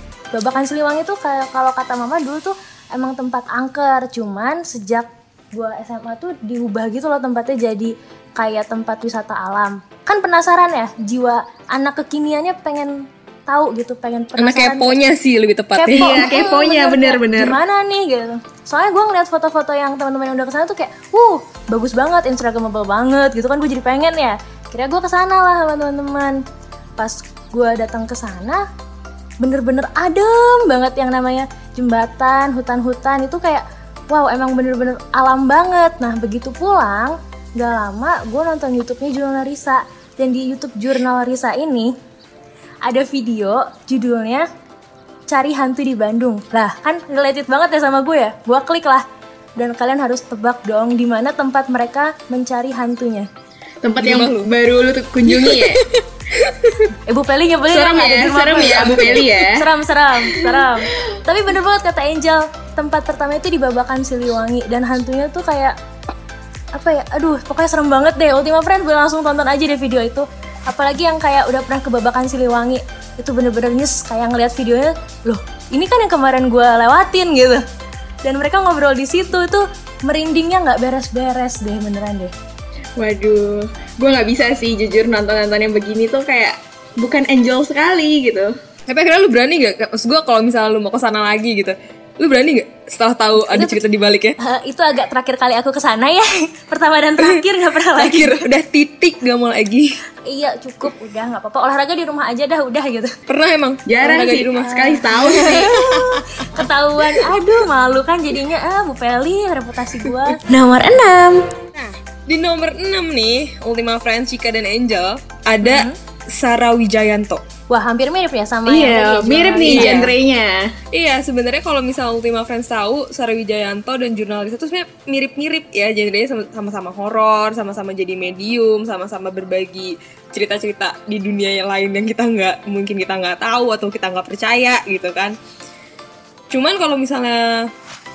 babakan Siliwangi tuh kayak kalau kata mama dulu tuh emang tempat angker cuman sejak gua SMA tuh diubah gitu loh tempatnya jadi kayak tempat wisata alam kan penasaran ya jiwa anak kekiniannya pengen tahu gitu pengen Anak penasaran keponya sih lebih tepatnya. kepo Iya, keponya, Hmm, bener-bener. gimana nih gitu soalnya gue ngeliat foto-foto yang teman-teman yang udah kesana tuh kayak uh bagus banget instagramable banget gitu kan gue jadi pengen ya kira gue kesana lah sama teman-teman pas gue datang ke sana bener-bener adem banget yang namanya jembatan hutan-hutan itu kayak wow emang bener-bener alam banget nah begitu pulang nggak lama gue nonton YouTube-nya Jurnal Risa dan di YouTube Jurnal Risa ini ada video judulnya cari hantu di Bandung. Lah, kan related banget ya sama gue ya. Gua klik lah. Dan kalian harus tebak dong di mana tempat mereka mencari hantunya. Tempat yang baru lu tuh kunjungi ya. Ibu Peli nyebelin Serem yang ada ya, di rumah serem gue. ya Abu Peli ya. Seram, seram, seram. Tapi bener banget kata Angel, tempat pertama itu di Babakan Siliwangi dan hantunya tuh kayak apa ya? Aduh, pokoknya serem banget deh. Ultima Friend gue langsung tonton aja deh video itu. Apalagi yang kayak udah pernah ke Babakan Siliwangi, itu bener-bener nyes kayak ngeliat videonya, loh, ini kan yang kemarin gue lewatin gitu. Dan mereka ngobrol di situ itu merindingnya nggak beres-beres deh beneran deh. Waduh, gue nggak bisa sih jujur nonton-nonton yang begini tuh kayak bukan angel sekali gitu. Tapi akhirnya lu berani gak? Maksud gue kalau misalnya lu mau kesana lagi gitu, lu berani gak setelah tahu ada cerita ya. di baliknya? Eh, itu agak terakhir kali aku kesana ya, pertama dan terakhir nggak pernah lagi. Akhir udah titik gak mau lagi. Iya cukup udah nggak apa-apa olahraga di rumah aja dah udah gitu Pernah emang? Jarang olahraga sih, di rumah. sekali setahun sih. ketahuan aduh malu kan jadinya ah Bu Peli reputasi gua nomor 6 Nah, di nomor 6 nih, Ultima Friends, Chika dan Angel, ada Sarah Wijayanto. wah hampir mirip ya sama Iya, yang tadi, mirip nih Iya. genre-nya. Iya, sebenarnya kalau misal Ultima Friends tahu, Sarah Wijayanto dan jurnalis itu sebenarnya mirip-mirip ya, genrenya sama- sama-sama horor, sama-sama jadi medium, sama-sama berbagi cerita-cerita di dunia yang lain yang kita nggak mungkin kita nggak tahu atau kita nggak percaya gitu kan. Cuman kalau misalnya